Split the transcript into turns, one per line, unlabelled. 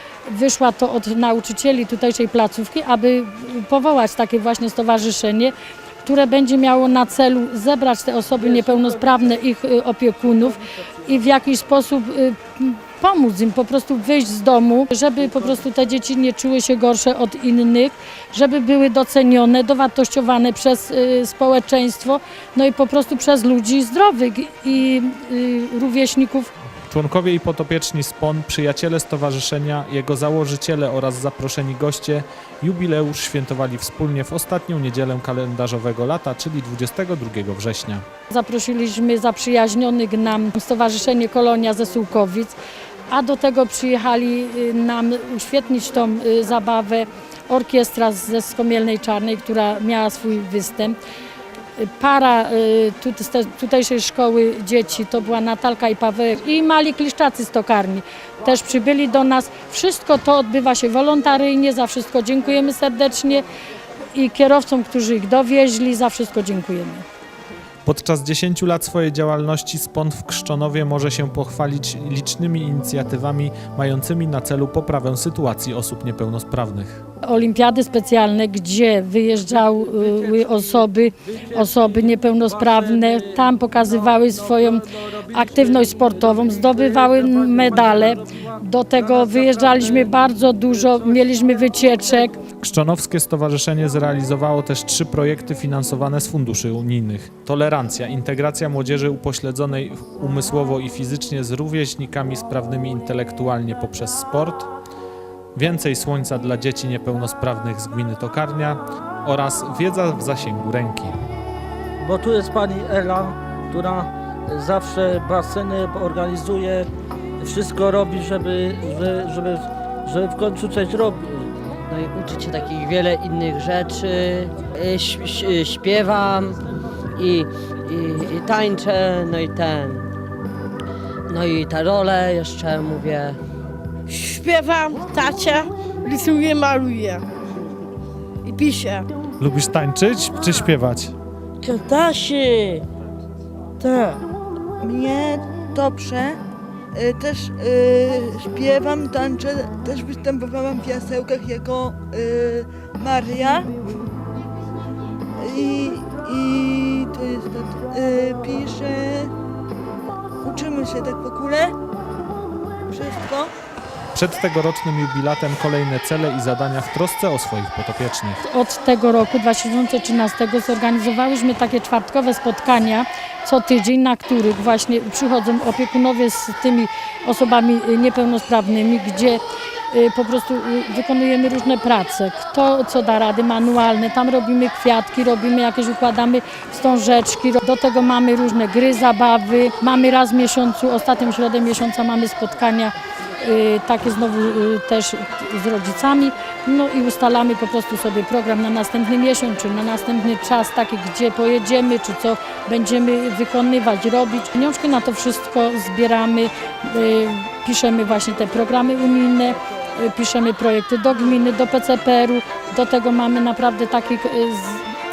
wyszła to od nauczycieli tutejszej placówki, aby powołać takie właśnie stowarzyszenie, które będzie miało na celu zebrać te osoby niepełnosprawne, ich y, opiekunów i w jakiś sposób m, pomóc im po prostu wyjść z domu, żeby po prostu te dzieci nie czuły się gorsze od innych, żeby były docenione, dowartościowane przez y, społeczeństwo, no i po prostu przez ludzi zdrowych i y, rówieśników
Członkowie i podopieczni SPON, przyjaciele stowarzyszenia, jego założyciele oraz zaproszeni goście jubileusz świętowali wspólnie w ostatnią niedzielę kalendarzowego lata, czyli 22 września.
Zaprosiliśmy zaprzyjaźnionych nam Stowarzyszenie Kolonia ze Sułkowic, a do tego przyjechali y, nam uświetnić tą y, zabawę orkiestra ze Skomielnej Czarnej, która miała swój występ. Y, Para tutejszej szkoły dzieci to była Natalka i Paweł i mali kliszczacy z tokarni. Też przybyli do nas. Wszystko to odbywa się wolontaryjnie, za wszystko dziękujemy serdecznie i kierowcom, którzy ich dowieźli, za wszystko dziękujemy.
Podczas 10 lat swojej działalności SPON w Krzczonowie może się pochwalić licznymi inicjatywami mającymi na celu poprawę sytuacji osób niepełnosprawnych.
olimpiady specjalne, gdzie wyjeżdżały osoby, osoby niepełnosprawne, tam pokazywały swoją aktywność sportową, zdobywały medale. Do tego wyjeżdżaliśmy bardzo dużo, mieliśmy wycieczek.
Krzczonowskie Stowarzyszenie zrealizowało też trzy projekty finansowane z funduszy unijnych. Tolerancja, integracja młodzieży upośledzonej umysłowo i fizycznie z rówieśnikami sprawnymi intelektualnie poprzez sport, więcej słońca dla dzieci niepełnosprawnych z gminy Tokarnia oraz wiedza w zasięgu ręki.
bo tu jest pani Ela, która zawsze baseny organizuje, wszystko robi, żeby, żeby, żeby, żeby w końcu coś robić.
No i uczyć się takich wiele innych rzeczy. Ś- ś- Śpiewam i, i, i tańczę, no i ten. No i te role jeszcze mówię.
Śpiewam, tacie, rysuję, maluję i piszę.
Lubisz tańczyć czy śpiewać?
Katasie! Tak.
Mnie dobrze. Y, Też y, śpiewam, tańczę, też występowałam w jasełkach jako y, Maria. I, I to jest to, piszę. Uczymy się tak w ogóle. Wszystko.
Przed tegorocznym jubilatem kolejne cele i zadania w trosce o swoich podopiecznych.
Od tego roku 2013 zorganizowałyśmy takie czwartkowe spotkania co tydzień, na których właśnie przychodzą opiekunowie z tymi osobami niepełnosprawnymi, gdzie y, po prostu y, wykonujemy różne prace. Kto co da rady, manualne, tam robimy kwiatki, robimy jakieś, układamy wstążeczki, do tego mamy różne gry, zabawy. Mamy raz w miesiącu, ostatnią środę miesiąca mamy spotkania takie znowu y, też z rodzicami. No i ustalamy po prostu sobie program na następny miesiąc, czy na następny czas, taki gdzie pojedziemy, czy co będziemy wykonywać, robić. Pieniążki na to wszystko zbieramy, y, piszemy właśnie te programy unijne, y, piszemy projekty do gminy, do PCPR-u. Do tego mamy naprawdę takich y,